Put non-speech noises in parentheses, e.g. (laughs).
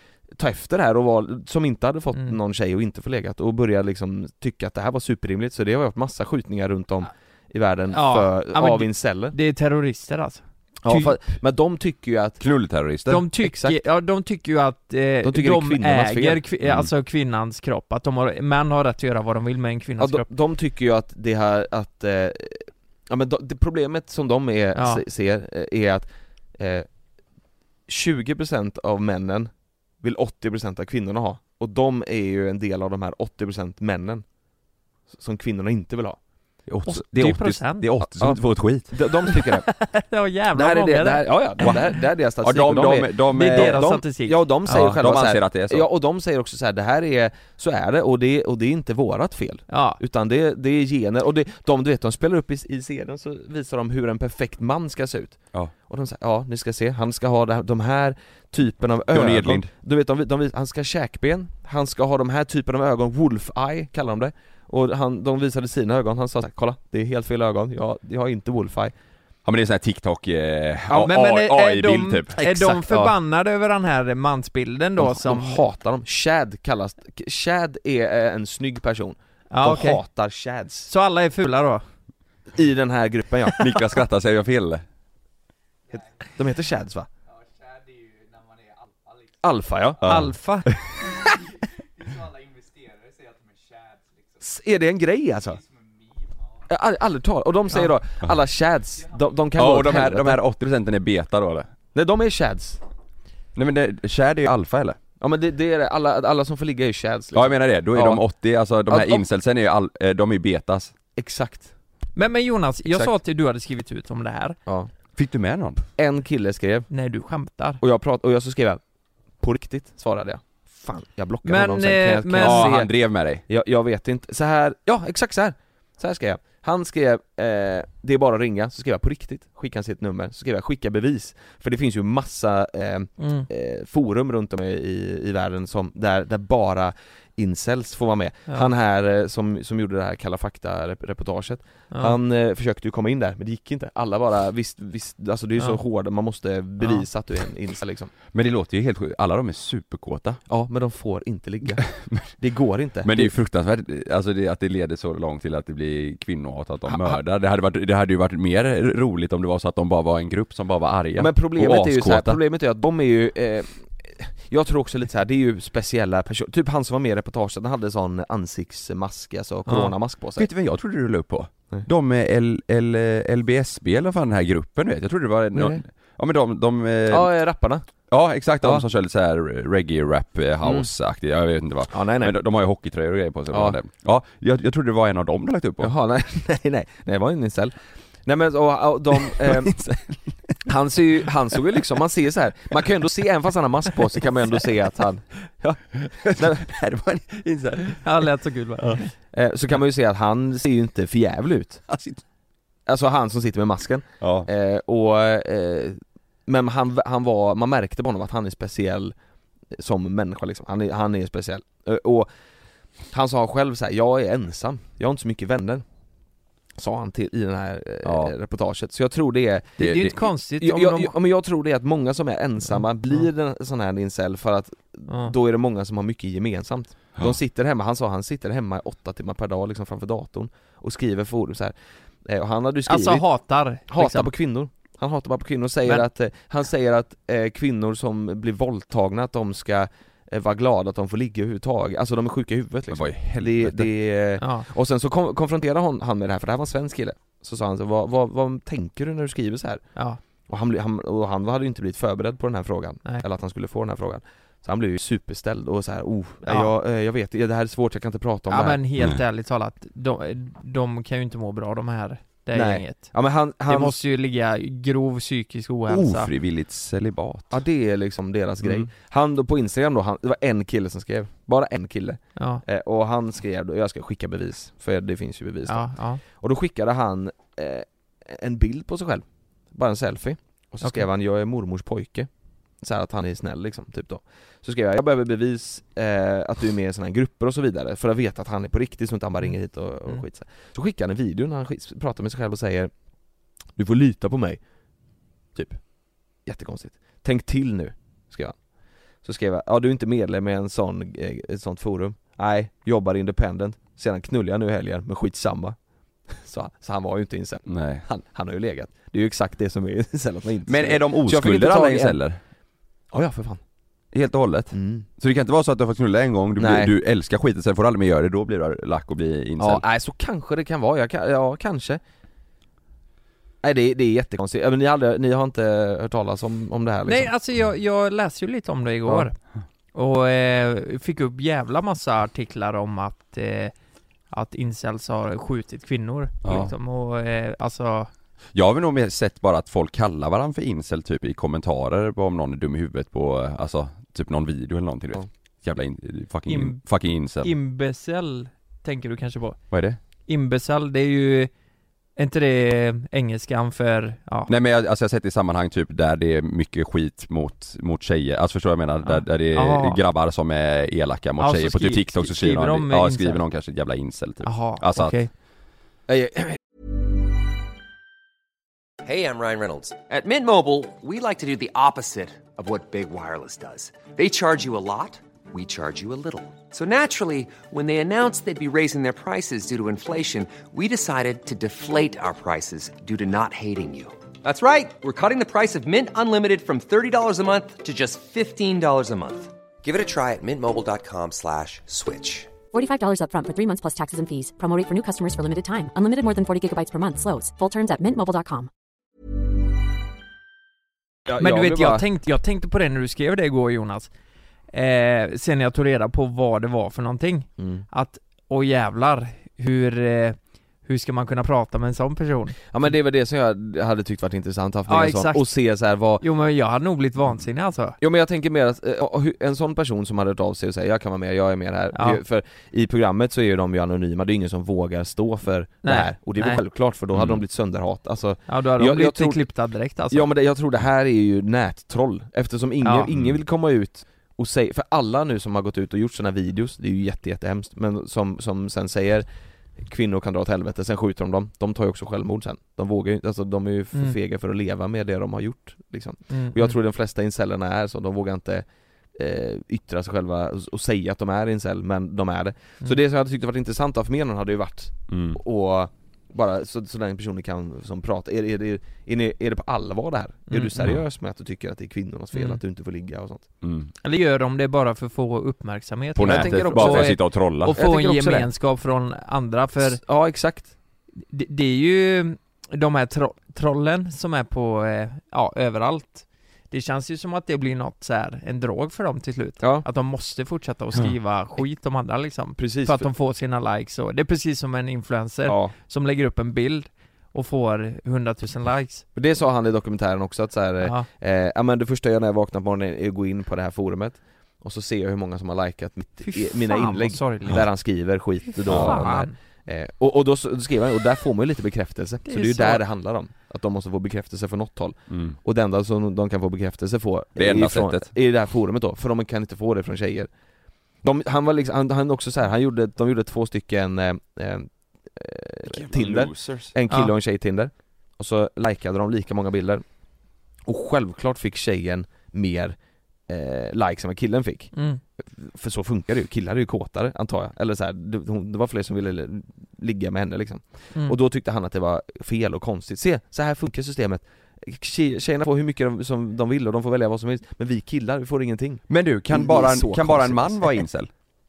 ta efter det här och var, som inte hade fått Mm. någon tjej och inte förlegat och började liksom tycka att det här var superrimligt så det har varit massa skjutningar runt om i världen Ja. för, Ja, men av det- inceller Det är terrorister alltså. ja, typ. för, Men de tycker ju att, Knullterrorister. De tycker, Exakt. ja, de tycker ju att eh, de, tycker det är kvinnornas äger fel. kvi, Mm. alltså kvinnans kropp, att de har, män har rätt att göra vad de vill med en ja, kvinnas de, kropp. de tycker ju att det här, att, eh, ja men de, det problemet som de är, Ja. se- ser eh, är att eh, 20% av männen vill 80% av kvinnorna ha och de är ju en del av de här 80% männen s- som kvinnorna inte vill ha Det är 80, 80%. det är 80, det är 80 som Ja. inte får ett skit. De, de tycker (laughs) det. (laughs) Ja det jävlar här är många det, det, det här, ja, ja, det här, det här är deras Ja, statistik. de, och de, är- de, de, Det är de- deras de- statistik. ja, de säger Ja, själva de så anser här, att det är så. Ja, och de säger också så här, det här är, så är det och det, och det är inte vårat fel. Ja, Utan det, det är gener, och det, de, du vet, de spelar upp i, i serien så visar de hur en perfekt man ska se ut. Ja. Och de säger, ja ni ska se, han ska ha det här, de här typen av Johnny ögon. Edlind. Du vet, de, de, vis- han ska ha käkben, han ska ha de här typen av ögon, wolf eye kallar de det. Och han, de visade sina ögon, han sa så här, kolla, det är helt fel ögon, jag, jag har inte wolf eye. Ja men det är sån här TikTok, eh, ja men, men är, är, AI-bild de, typ. är de Exakt, ja. förbannade över den här mansbilden då de, som... de hatar dem, Chad kallas, Chad är eh, en snygg person, ja, de okej. hatar Chads Så alla är fula då? I den här gruppen ja, Niklas skrattar, säger jag fel eller? de heter Chads va? Alfa ja, (laughs) Alfa? S- är det en grej alltså? Jag har ald- aldrig talat, och de säger då, alla Chads, de, de kan Ja, gå och de åt här, de här helvete. 80% är beta då eller? Nej de är Chads, Nej men det, Chad är ju alfa eller? ja men det, det är det. alla, alla som får ligga är Chads liksom. Ja jag menar det, då är Ja. de 80, alltså de Ja, här de- incelsen är ju all, eh, de är ju betas Exakt, Men, men Jonas, jag Exakt. sa att du hade skrivit ut om det här. ja Fick du med någon? En kille skrev, Nej du skämtar. och jag pratade, och jag så skrev jag På riktigt, svarade jag Fan, jag blockade Men, honom sen, kan jag, kan eh, jag Ja se? han drev med dig Jag, jag vet inte, så här ja exakt så här. Så här skrev jag, han skrev eh, 'Det är bara att ringa' så skrev jag på riktigt, skicka han sitt nummer, så skrev jag 'Skicka bevis' För det finns ju massa eh, Mm. eh, forum runt om i, i, i världen som, där, där bara incels får vara med Ja. Han här eh, som, som gjorde det här Kalla fakta-reportaget, Ja. han eh, försökte ju komma in där men det gick inte Alla bara, visst, visst alltså det är ju Ja. så hård, man måste bevisa att du är en incel liksom Men det låter ju helt sjukt, alla de är superkåta Ja men de får inte ligga, det går inte Men det är ju fruktansvärt, alltså det, att det leder så långt till att det blir kvinnohat, att de Ha- ha- mördar det hade, varit, det hade ju varit mer roligt om det var så att de bara var en grupp som bara var arga Men problemet och är ju så här, askåta. problemet är att de är ju eh, jag tror också lite så här, det är ju speciella personer, typ han som var med i reportaget, han hade sån ansiktsmask, alltså coronamask på sig Vet du vem jag trodde du la upp på? Nej. De med L, L, LBSB eller vad fan den här gruppen du vet, jag trodde det var någon, det? Ja men de, de, eh, Ja, ja, eh, rapparna exakt de Ja. som kör lite såhär reggae-rap, eh, house-aktiga, jag vet inte vad Ja nej Men de, de har ju hockeytröjor och grejer på sig Ja. ja. ja, jag, jag trodde det var en av dem du lagt upp (laughs) på Jaha, nej, nej, nej, nej, det var ingen incel Nej men och, (laughs) och de, eh, han ser ju, han såg ju liksom, man ser så här. man kan ju ändå se, även fast han har mask på sig kan man ju ändå se att han (laughs) ja, nej, Nej, det var en incel. Ja, det lät så kul va? eh, Så kan man ju se att han ser ju inte förjävlig ut Alltså, inte- Alltså han som sitter med masken Ja. Eh, och eh, Men han, han var, man märkte på honom att han är speciell som människa liksom. han, är, han är speciell. Ö, Och han sa själv så här: jag är ensam, jag har inte så mycket vänner. Sa han till, i det här eh, Ja. reportaget. Så jag tror det är, Det, är ju det- inte konstigt jag, om jag, de... jag, men jag tror det är att många som är ensamma Mm. blir en sån här incel för att Ja. då är det många som har mycket gemensamt. Ja. De sitter hemma, han sa han sitter hemma i åtta timmar per dag liksom framför datorn och skriver forum så här. Eh, Och han hade ju skrivit Alltså hatar. Hatar liksom. på kvinnor. Han hatar bara på kvinnor och säger Men- att, eh, han säger att eh, kvinnor som blir våldtagna, att de ska eh, vara glada att de får ligga överhuvudtaget. Alltså de är sjuka i huvudet Men liksom. vad i det, helvete? det, är- Ja. och sen så kom, konfronterade hon, han med det här, för det här var en svensk kille. Så sa han så, vad, vad, vad tänker du när du skriver så här? ja. Och han, bli- han, och han hade ju inte blivit förberedd på den här frågan, Nej. eller att han skulle få den här frågan. Så han blev ju superställd och så här, oh, Ja. jag, eh, jag vet, det här är svårt, jag kan inte prata om ja det här. men helt Mm. ärligt talat, de, de kan ju inte må bra de här, det här Nej. gänget. Ja men han, Det han måste ju ligga grov psykisk ohälsa. Ofrivilligt celibat. ja det är liksom deras grej. Mm. Han då på Instagram då, han, det var en kille som skrev, bara en kille. Ja. Eh, och han skrev då, jag ska skicka bevis, för det finns ju bevis då. Ja, ja. Och då skickade han eh, en bild på sig själv, bara en selfie. Och så Okej. skrev han 'Jag är mormors pojke' så här att han är snäll liksom, typ då. Så skrev jag 'Jag behöver bevis eh, att du är med i såna här grupper och så vidare, för att veta att han är på riktigt så inte han bara ringer hit och, och Mm. skit så, här. så skickade han en video när han skit- pratar med sig själv och säger 'Du får lita på mig' Typ. Jättekonstigt. 'Tänk till nu' skrev han. Så skrev jag 'Ja du är inte medlem i en sån, eh, ett sånt forum' Nej, jobbar independent. Sedan knullar jag nu i helgen, men (laughs) skitsamma. Så, han- så han var ju inte incel. Nej. Han, han har ju legat. Det är ju exakt det som är (laughs) incel, att man inte Men är de fick inte oskulder tag alla i en. inceller? Ja, ja för fan. Helt och hållet? Så det kan inte vara så att du har fått knulla en gång, du, blir, Nej. du älskar skiten, sen får du aldrig mer göra det, då blir du lack och blir incel? Ja, nej så kanske det kan vara, jag kan, ja kanske. Nej det, är- det är jättekonstigt, Ja, men ni, har aldrig, ni har inte hört talas om, om det här liksom? Nej alltså jag, jag läste ju lite om det igår. Och eh, fick upp jävla massa artiklar om att, eh, att incels har skjutit kvinnor. Ja. Liksom. Och eh, alltså, Jag har väl nog mer sett bara att folk kallar varandra för incel typ i kommentarer på om någon är dum i huvudet på, eh, alltså typ någon video eller någonting du vet. Jävla in, fucking, Im- fucking incel. imbecell tänker du kanske på. Vad är det? Imbecell, det är ju, är inte det engelskan för, ja. Nej men jag, alltså jag har sett det i sammanhang typ där det är mycket skit mot, mot tjejer, alltså förstår du vad jag menar? Ja. Där, där det är Aha. grabbar som är elaka mot Ja, så tjejer på typ skri- TikTok så skri- skriver skriver någon, de ja, incel. skriver någon kanske ett jävla incel typ. Jaha, Alltså att- okej. Nej, Hey, I'm Ryan Reynolds. At Mint Mobile, we like to do the opposite of what Big Wireless does. They charge you a lot, we charge you a little. So naturally, when they announced they'd be raising their prices due to inflation, we decided to deflate our prices due to not hating you. That's right. We're cutting the price of Mint Unlimited from $30 a month to just $15 a month. Give it a try at mintmobile.com slash switch. $45 upfront for three months plus taxes and fees. Promo rate for new customers for limited time. Unlimited more than 40 gigabytes per month. Slows. Full terms at mintmobile.com. jag- Men du blev vet, bara- jag tänkte, jag tänkte på det när du skrev det igår Jonas. Eh, sen när jag tog reda på vad det var för någonting. Mm. Att, åh jävlar, hur, eh, hur ska man kunna prata med en sån person? Ja men det var det som jag hade tyckt varit intressant, haft med Ja, en sån, exakt. och se så här vad, Jo men jag hade nog blivit vansinnig alltså. Jo men jag tänker mer att eh, hu- en sån person som hade hört av sig och säger 'jag kan vara med, jag är med här' Ja. Det är ju- För i programmet så är ju de ju anonyma, det är ingen som vågar stå för det Nej. här Och det är väl Nej. självklart för då hade Mm. de blivit sönderhat alltså, Ja då hade Jag- de jag blivit tror- klippta direkt alltså. Ja men det, jag tror det här är ju nättroll Eftersom ingen, Ja. ingen vill komma ut och säga, för alla nu som har gått ut och gjort såna här videos, det är ju jätte, jättehemskt Men som, som sen säger Kvinnor kan dra åt helvete, sen skjuter de dem, de tar ju också självmord sen De vågar ju inte, alltså de är ju för Mm. fega för att leva med det de har gjort liksom Mm, och jag mm. tror de flesta incellerna är så, de vågar inte eh, yttra sig själva och, och säga att de är incel, men de är det. Så Mm. det som jag hade tyckt varit intressant av förmedlingen hade ju varit Mm. och bara så, så den personen kan som prata, är, är, det- är, ni- är det på allvar det här? Är Mm, du seriös med att du tycker att det är kvinnornas fel Mm. att du inte får ligga och sånt? Mm. Eller gör de det bara för att få uppmärksamhet? På Jag nätet, tänker bara också- för att sitta och trolla. Och Jag få en tänker också det. gemenskap från andra för S- Ja exakt, det, det är ju de här tro, trollen som är på, eh, ja, överallt. Det känns ju som att det blir något så här, en drog för dem till slut. ja Att de måste fortsätta att skriva skit om andra liksom. precis För att de får sina likes och, det är precis som en influencer ja. som lägger upp en bild och får 100 000 likes. Och Det sa han i dokumentären också att så här, Ja. Eh, ja men det första jag gör när jag vaknar på morgonen är att gå in på det här forumet Och så ser jag hur många som har likat mitt, Fy mina fan, inlägg vad sorgligt. Där han skriver skit då och Fan. där. Eh, och, och då, s- då skriver han, och där får man ju lite bekräftelse. Det är så det är ju så. där det handlar om. Att de måste få bekräftelse från något håll. Mm. Och det enda som de kan få bekräftelse på Det enda ifrån, sättet. I det här forumet då, för de kan inte få det från tjejer de, Han var liksom, han, han också så här, han gjorde, de gjorde två stycken eh, eh, Tinder Losers. En kille Ja. och en tjej Tinder Och så likade de lika många bilder Och självklart fick tjejen mer eh, likes än vad killen fick Mm. För så funkar det ju, killar är ju kåtare antar jag Eller så här, det, hon, det var fler som ville li- ligga med henne liksom Mm. och då tyckte han att det var fel och konstigt. Se, så här funkar systemet. Tje- Tjejerna får hur mycket de, som de vill och de får välja vad som helst, men vi killar, vi får ingenting. Men du, Det kan är bara en, så kan bara en konstigt. man vara (laughs) incel?